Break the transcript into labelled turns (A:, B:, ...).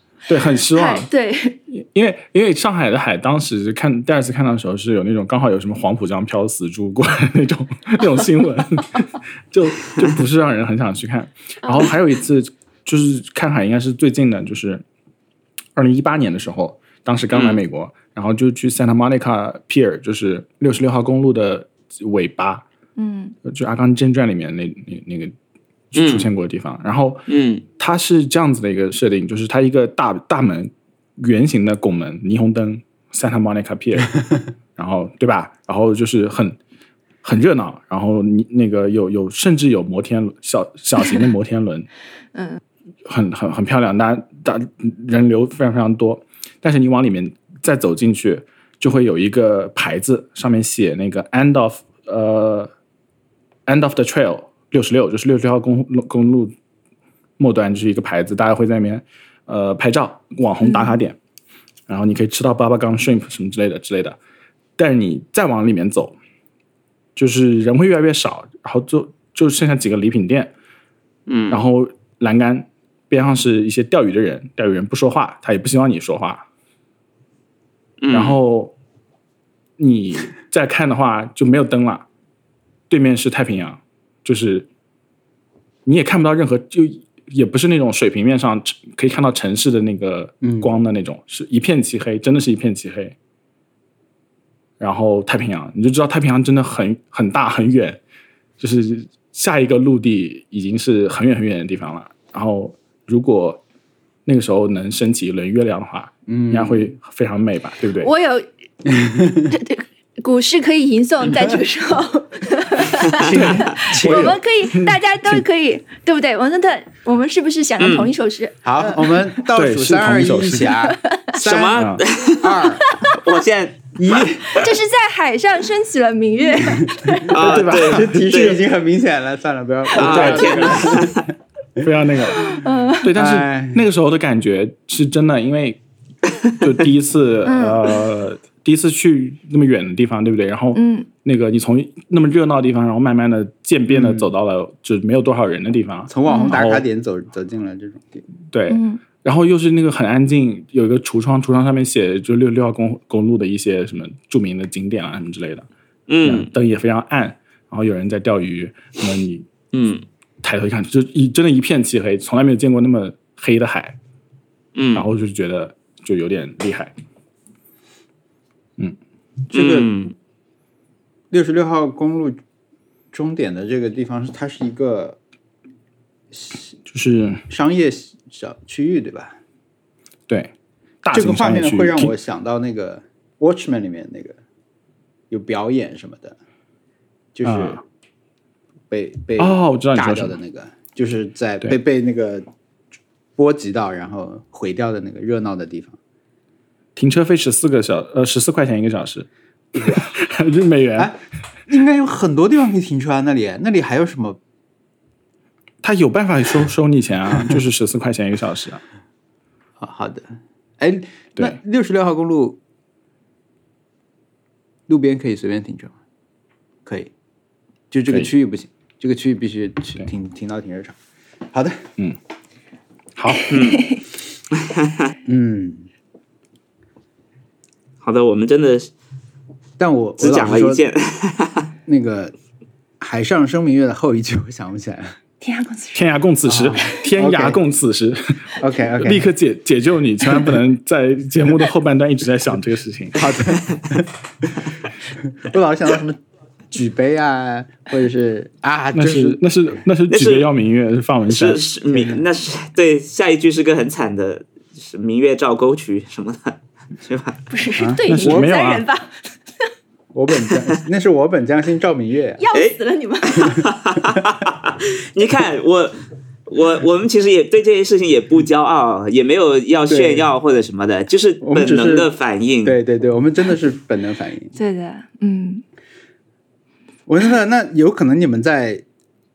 A: 对很失望
B: 啊
C: 海， 对，
A: 因为因为上海的海，当时看第二次看到的时候是有那种刚好有什么黄浦江飘死猪过来那种那种新闻， 就就不是让人很想去看。然后还有一次就是看海，应该是最近的，就是二零一八年的时候，当时刚来美国，然后就去 Santa Monica Pier，就是六十六号公路的尾巴，
C: 嗯，
A: 就《阿甘正传》里面那那那个出现过的地方。然后
D: 嗯
A: 它是这样子的一个设定，就是它一个大大门，圆形的拱门，霓虹灯，Santa Monica Pier，然后对吧？然后就是很很热闹，然后你那个有有甚至有摩天轮小小型的摩天轮，
C: 嗯，
A: 很很很漂亮，大家大人流非常非常多，但是你往里面再走进去，就会有一个牌子，上面写那个 end of 呃 end of the trail 六十六，就是六十六号公路公路末端，就是一个牌子，大家会在那边呃拍照，网红打卡
D: 嗯
A: 点，然后你可以吃到 baba g shrimp 什么之类的之类的。但是你再往里面走，就是人会越来越少，然后就就剩下几个礼品店，
D: 嗯
A: 然后栏杆边上是一些钓鱼的人，钓鱼人不说话，他也不希望你说话，
D: 嗯，
A: 然后你再看的话就没有灯了，对面是太平洋，就是你也看不到任何，就也不是那种水平面上可以看到城市的那个光的那种，是一片漆黑，真的是一片漆黑。然后太平洋，你就知道太平洋真的很很大很远，就是下一个陆地已经是很远很远的地方了。然后如果那个时候能升起一轮月亮的话，嗯，应该会非常美吧，对不对？
C: 我有股市可以吟诵，在这个时候，
A: 我
C: 我
A: 有
C: 们可以，大家都 可以，对不对？王森特，我们是不是想的
A: 嗯
C: 同一首诗？
B: 好，我们倒
A: 对
B: 数
A: 是
B: 三
A: 同
B: 二
A: 一
B: 一
A: 首
B: 一
A: 诗
B: 起啊！
D: 什么？
B: 二
D: 我现在
B: 一，
C: 这是在海上升起了明 月，
D: 啊，
B: 对吧？这
D: 对
B: 提示
D: 对
B: 已经很明显了，算了，不要。
D: 啊，天哪！
A: 非常那个，
C: 嗯
A: 对，但
B: 哎
A: 是那个时候的感觉是真的，因 为就第一次
C: 嗯
A: 呃，第一次去那么远的地方，对不对？然后
C: 嗯，
A: 那个你从那么热闹的地方，然后慢慢的渐变的走到了就没有多少人的地方，
B: 从网红打卡点走走进了这种地，
A: 对，
C: 嗯
A: 然后又是那个很安静，有一个橱窗，橱窗上面写就六六号公公路的一些什么著名的景点啊什么之类的，
D: 嗯
A: 灯也非常暗，然后有人在钓鱼，那么你
D: 嗯
A: 抬头一看，就一真的一片漆黑，从来没有见过那么黑的海。
D: 嗯，
A: 然后就觉得就有点厉害。
B: 这个
D: 嗯
B: 六十六号公路终点的这个地方是它是一个
A: 就是
B: 商业小区域，对吧？
A: 对大
B: 这个
A: 型
B: 画
A: 商业
B: 面
A: 区
B: 会让
A: 挺
B: 我想到那个《Watchman》里面那个有表演什么的，就是
A: 啊
B: 被、被
A: 哦，我知道你
B: 炸
A: 说
B: 掉
A: 什
B: 的
A: 么，
B: 那个，就是在
A: 对
B: 被被那个波及到，然后毁掉的那个热闹的地方。
A: 停车费十四个 小呃十四块钱一个小时， 就美元
B: 哎。应该有很多地方可以停车啊，那里那里还有什么？
A: 他有办法收收你钱 啊，就是十四块钱一个小时啊。
B: 好好的，哎， 那
A: 对
B: 六十六号公路路边可以随便停车吗？可以，就这个
A: 可以
B: 区域不行，这个区域必须去
A: 对
B: 停停到停车场。好的，
A: 好，
B: 嗯，
D: 好的，我们真的是
B: 但我
D: 只讲了一，
B: 我
D: 件，
B: 老实说那个海上生明月的后一句我想不起来了。
C: 天涯共此时。
A: 天涯共此 时，天涯共此时，
B: 啊 OK
A: 立
B: OK，
A: 刻解解救你，千万不能在节目的后半段一直在想这个事情。
B: 好的，我老是想到什么举杯啊，或者是啊，就
A: 那是
B: 是
A: 那是那是
D: 那
A: 举
D: 是
A: 杯邀明月，是范文山
B: 嗯
D: 是。是明，那是对下一句是个很惨的，是明月照沟渠什么的， 是吧？
C: 不是，对
A: 那
C: 你
A: 是
C: 们
A: 没有
C: 三
A: 啊
C: 人吧，
B: 我本将， 那是我
A: 哎
B: 本将心照明月。
C: 要死了你们！
D: 你看我，我我们其实也对这些事情也不骄傲，也没有要炫耀或者什么的，就是
B: 我们
D: 本
B: 只是
D: 能的反
A: 嗯
D: 应。
B: 对对对，我们真的是本能反应。
C: 对的，嗯，
B: 我觉得那有可能你们在